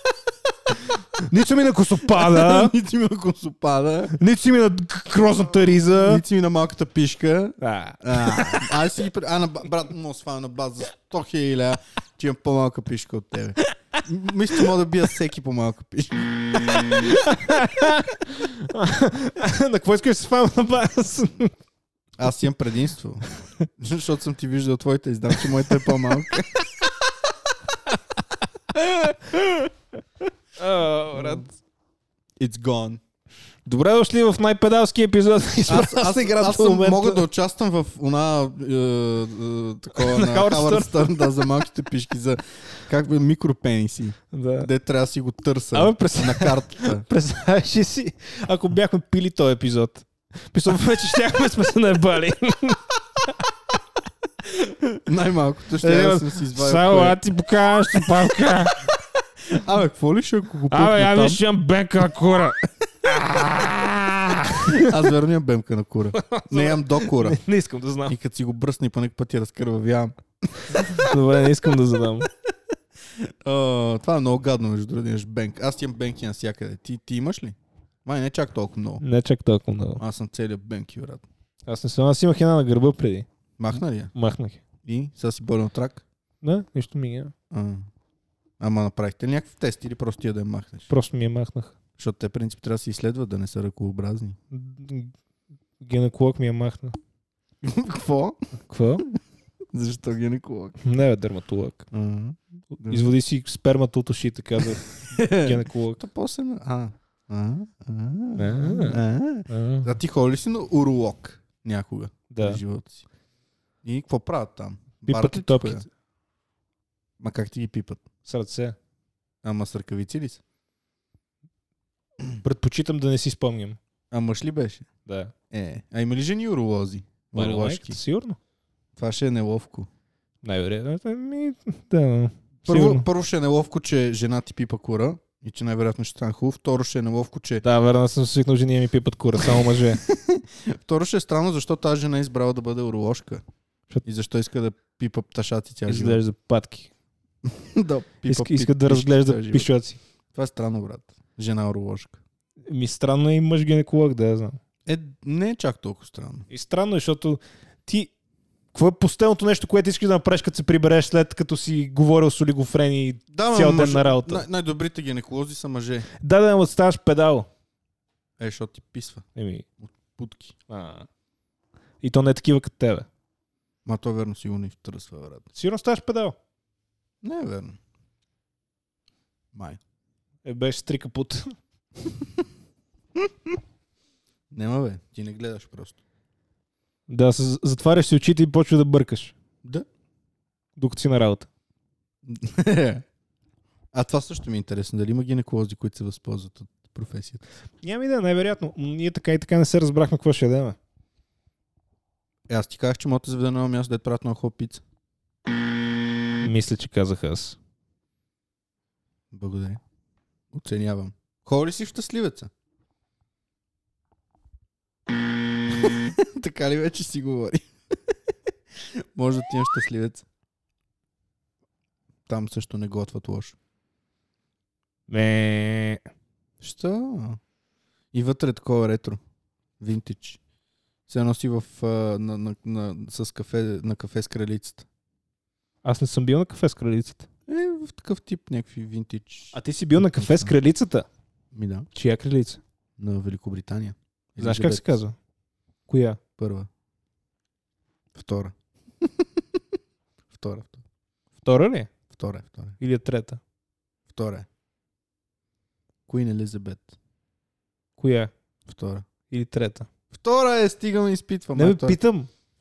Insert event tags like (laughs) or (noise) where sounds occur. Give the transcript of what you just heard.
Нито ми на (laughs) косопада, (laughs) нито си ми на косопада, нито си ми на грозната риза. нито си ми на малката пишка. А, А, аз си ги... пр- А, на, ба- брат, мога да сваля на база 100 хиляди, че имам по-малка пишка от тебе. М- Мисля, че мога да бия всеки по-малка пишка. (laughs) На какво искаш да се фам на бас? Аз имам предимство. Защото съм ти виждал твоите и знам, че моята е по-малка. It's gone. Добре дошли в най-педалски епизод. Аз, аз, играта аз до съм, момента. мога да участвам в она е, е, такова на, На Howard Howard Stern, да, за малките пишки, за как бе, микропениси. (laughs) Да. Де трябва да си го търся Абе, през... на картата. (laughs) представяш ли си, ако бяхме пили този епизод? Писал, вече щяхме сме се (laughs) наебали. Най-малкото ще Е, я да съм си извадил. Сало, кое. а ти покажа павка. Абе, какво ли ще ако го пукна Абе, там? я ще имам бенка на кора. Аз верно имам бемка на кура. Не имам до кура. (laughs) Не искам да знам. И като си го бръсна и по някакъв път я разкървавявам. Добре, не искам да задам. А, това е много гадно, между другото, да имаш бенк. Аз имам бенки навсякъде. Ти, ти имаш ли? Май не чак толкова много. Не чак толкова много. Аз съм целият бенки, брат. Аз не съм. Аз имах една на гърба преди. Махна ли я? Махнах. я. И? Сега си болен от рак? Да, нищо ми няма. А. Ама направихте ли някакъв тест или просто я да я махнеш? Просто ми я махнах. Защото те, в принцип, трябва да се изследват, да не са ръкообразни. Гинеколог ми я махна. Какво? Какво? Защо гинеколог? Не, бе, дерматолог. Да. Изводи си спермата от (laughs) ушите, каза гинеколог. То после... на- А. А. А. А, А. а, А ти ходи ли си на уролог някога да. Да. в живота си? И какво правят там? Пипат Барат ли и ти топките. пъя? Ма как ти ги пипат? С ръце. Ама с ръкавици ли са? Предпочитам да не си спомням. А мъж ли беше? Да. Е. А има ли жени уролози? Уролошки. Сигурно. Това ще е неловко. Най-вероятно. Ами, да. Първо, Първо, първо ще е неловко, че жена ти пипа кура и че най-вероятно ще стане хубаво. Второ ще е неловко, че... да, верно съм свикнал, че ние ми пипат кура, (laughs) само мъже. Второ ще е странно, защо тази жена е избрала да бъде уролошка. Защото- И защо иска да пипа пташаци цял живот. Изглежда патки. (laughs) да, пипа Иска, пи- иска да пишки цял разглежда живот. пишоци. Това е странно, брат. Жена уролошка. Ми странно е и мъж гинеколог, да я знам. Е, не е чак толкова странно. И странно, е, защото ти... Какво е последното нещо, което искаш да направиш, като се прибереш след като си говорил с олигофрени и Да, ма, цял ден мъж- на работа? Най- най-добрите гинеколози са мъже. Да, да, му ставаш педал. Е, защото ти писва. Еми, Путки. а. И то не е такива като тебе. Ма то верно сигурно и втръсва, вероятно. Сигурно ставаш педал. Не е верно. Май. Е, беше с три капут. Нема бе, ти не гледаш просто. (laughs) да, с- затваряш си очите и почва да бъркаш, Да. докато си на работа. (laughs) а това също ми е интересно. Дали има гинеколози, които се възползват от професията? Няма идея, най-вероятно. М, Ние така и така не се разбрахме какво ще ядем. Е, аз ти казах, че мога да заведа на едно място, да правят много хубава пица. Мисля, че казах аз. Благодаря. Оценявам. Хора ли си в щастливеца? (laughs) така ли вече си говори? (laughs) Може да ти имаш щастливец. Там също не готват лошо. Не. Що? И вътре е такова ретро. Винтич. Се носи в, а, на, на, на, с кафе, на кафе с кралицата. Аз не съм бил на кафе с кралицата. Е, в такъв тип някакви винтич. А ти си бил на кафе с кралицата? Ми да, Чия кралица? на Великобритания. Знаеш как Елизабет се казва? Коя? Първа. Втора. втора, втора. Втора ли? е? Втора, е, втора. е. Или е трета? Втора. е. Queen Елизабет. Коя? е? Втора. Или трета? Втора е, стигам и изпитвам. не ай, ме той- е. питам.